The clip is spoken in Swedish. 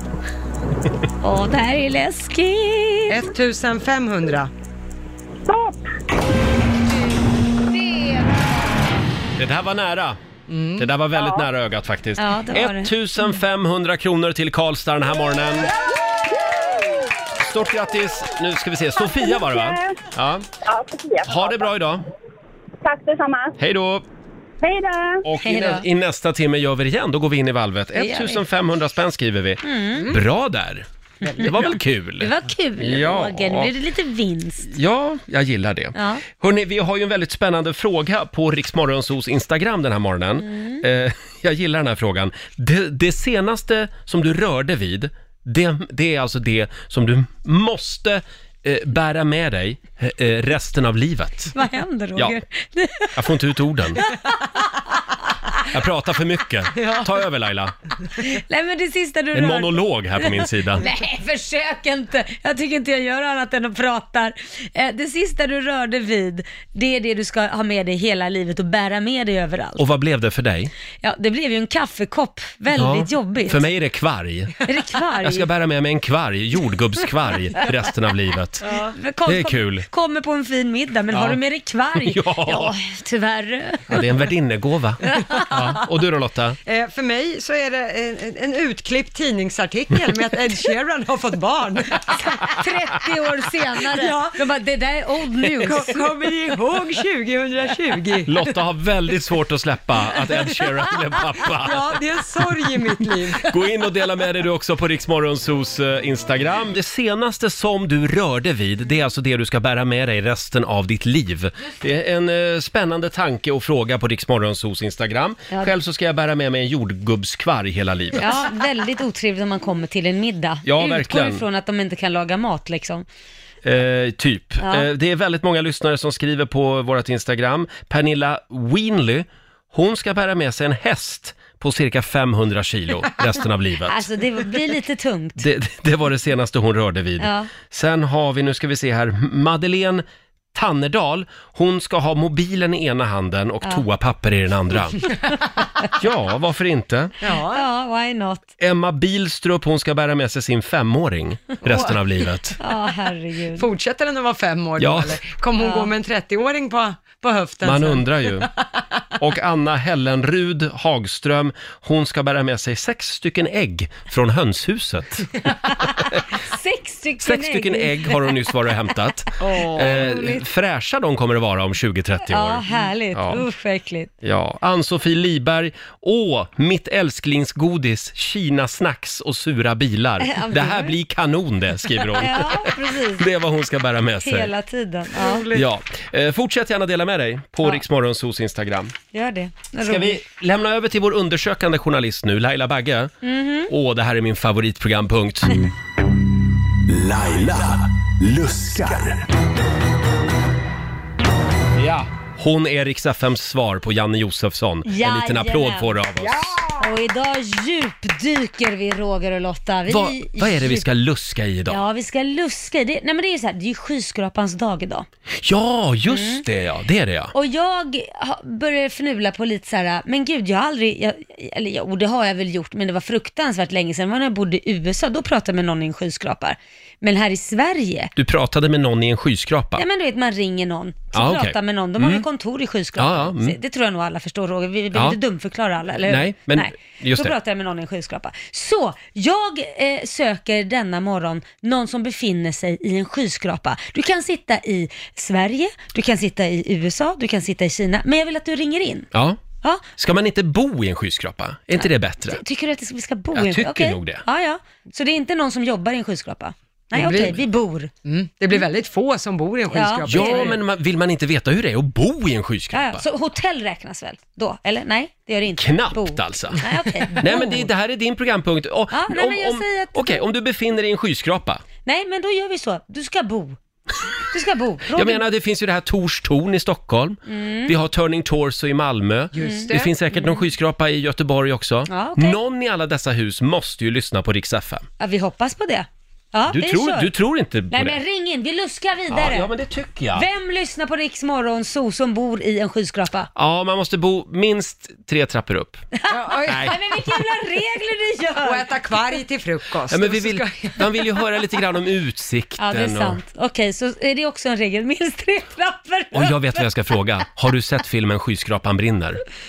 Åh, det här är läskigt. 1500. Stopp! Det där var nära. Det där var väldigt nära ögat faktiskt. Mm. Ja, det var det. 1500 kronor till Karlstad den här morgonen. Stort grattis! Nu ska vi se, Sofia var det va? Ja. Ja, Sofia. Ha det bra idag! Tack detsamma. Hej då! Hej då! Och i, Hej då. nä- i nästa timme gör vi det igen, då går vi in i valvet. gör vi. Mm. 1500 spänn skriver vi. Bra där! Det var väl kul? Det var kul Ja. Roger, nu blir det lite vinst. Ja, jag gillar det. Ja. Hörrni, vi har ju en väldigt spännande fråga på Riksmorgonsos Instagram den här morgonen. Mm. Eh, jag gillar den här frågan. Det, det senaste som du rörde vid, det, det är alltså det som du måste eh, bära med dig eh, eh, resten av livet. Vad händer Roger? Jag får inte ut orden. Jag pratar för mycket. Ta över Laila. Nej men det sista du En rör. monolog här på min sida. Nej, försök inte. Jag tycker inte jag gör annat än att prata. Eh, Det sista du rörde vid, det är det du ska ha med dig hela livet och bära med dig överallt. Och vad blev det för dig? Ja, det blev ju en kaffekopp. Väldigt jobbigt. För mig är det kvarg. Är det kvarg? Jag ska bära med mig en kvarg, jordgubbskvarg, resten av livet. Men kom- det är kom- kul. Kommer på en fin middag, men har du med dig kvarg? Ja. tyvärr. Ja, det är en värdinnegåva. Ja. Och du då Lotta? Eh, för mig så är det en, en- en utklippt tidningsartikel med att Ed Sheeran har fått barn. 30 år senare. Ja. De bara, det där är old Kom, news. kommer ni ihåg 2020? Lotta har väldigt svårt att släppa att Ed Sheeran blev pappa. Ja, det är en sorg i mitt liv. Gå in och dela med dig du också på Riksmorgonsos eh, Instagram. Det senaste som du rörde vid, det är alltså det du ska bära med dig resten av ditt liv. Det är en eh, spännande tanke och fråga på Riksmorgonsos Instagram. Ja. Själv så ska jag bära med mig en jordgubbskvarg hela livet. Ja, väldigt otrevligt om man kommer till en middag. Ja, Utgår verkligen. ifrån att de inte kan laga mat liksom. Eh, typ. Ja. Eh, det är väldigt många lyssnare som skriver på vårt Instagram. Pernilla Winley, hon ska bära med sig en häst på cirka 500 kilo resten av livet. Alltså det blir lite tungt. Det, det var det senaste hon rörde vid. Ja. Sen har vi, nu ska vi se här, Madeleine Tannerdal, hon ska ha mobilen i ena handen och toapapper i den andra. ja, varför inte? Ja, Ja, why not? Emma Bilstrup, hon ska bära med sig sin femåring resten av livet. Ja, herregud. fortsätter den att vara fem år Ja. då eller? Kommer hon gå med en 30-åring på, på höften Man sen? undrar ju. Och Anna Hellenrud Hagström, hon ska bära med sig sex stycken ägg från hönshuset. Sex stycken Sex stycken ägg har hon nyss varit och hämtat. eh, fräscha de kommer det vara om 20-30 Ja, år. härligt. Ja. Usch, vad äckligt. Ja, Ann-Sofie Liberg. Åh, mitt älsklingsgodis, Kina-snacks och sura bilar. Det här blir kanon det, skriver hon. Ja, precis. Det är vad hon ska bära med sig. Hela tiden. Ja, Ja. Eh, fortsätt gärna dela med dig på ja. Riksmorgonsos Instagram. gör det. Ska vi lämna över till vår undersökande journalist nu, Laila Mm. Bagge? Mhm. Åh, det här är min favoritprogrampunkt. Laila luskar. Ja. Hon är riks FMs svar på Janne Josefsson. En liten Jajamän. applåd får du av oss. Ja. Och idag djupdyker vi Roger och Lotta. Vi Vad, vad är det vi ska luska i idag? Ja, vi ska luska i det. Nej men det är ju så här, det är ju skyskrapans dag idag. Ja, just Mm. det ja, det är det ja. Och jag ha- började fnula på lite så här, men gud jag har aldrig, jag, eller jo det har jag väl gjort, men det var fruktansvärt länge sedan. Det var när jag bodde i USA, då pratade jag med någon i en skyskrapa. Men här i Sverige, Du pratade med någon i en skyskrapa. ja men du vet man ringer någon, så Ja, okej. Mm. pratar med någon, de har ju kontor i skyskrapan. Ja, ja, mm. Så Det tror jag nog alla förstår Roger, vi behöver Ja. inte dumförklara alla, eller hur? Nej, men just Då det. pratar jag med någon i en skyskrapa. Så, jag eh, söker denna morgon någon som befinner sig i en skyskrapa. Du kan sitta i Sverige, du kan sitta i USA, du kan sitta i Kina, men jag vill att du ringer in. Ja. Ja. Ska man inte bo i en skyskrapa? Är inte det bättre? Tycker du att vi ska bo Jag i en tycker okej. nog det. Ja, ja. Så det är inte någon som jobbar i en skyskrapa? Nej, Det okej, blir- vi bor. Mm. Det blir väldigt få som bor i en Ja. skyskrapa. Ja, men man, vill man inte veta hur det är att bo i en skyskrapa? Mm. Ja, ja. Så hotell räknas väl då? Eller nej, det gör det inte. Knappt bo. alltså. Nej, okej. Nej men Bo. det, det här är din programpunkt. Och, Ja, nej, om, men jag om, säger att- Okej, om du befinner dig i en skyskrapa. nej, men då gör vi så. Du ska bo. Du ska bo. Roger, Jag menar, det finns ju det här Tors torn i Stockholm. Mm. Vi har Turning Torso i Malmö. Just det. det. finns säkert någon skyskrapa i Göteborg också. Ja, okej. Någon i alla dessa hus måste ju lyssna på Rix FM. ja, vi hoppas på det. Ja, Du, vi tror, kör. du tror inte på Nej, det? men ring in. Vi luskar ja, vidare. ja, men det tycker jag. Vem lyssnar på Riks Morgonzoo som bor i en skyskrapa? Ja, man måste bo minst tre trappor upp. Ja, oj. Nej. Nej, men vilka jävla regler du gör! Och äta kvarg till frukost. Ja, men vi Och så vill, ska- man vill ju höra lite grann om utsikten. Ja, det är och- sant. Okej, så är det också en regel. Minst tre trappor Och jag vet vad jag ska fråga. Har du sett filmen Skyskrapan brinner?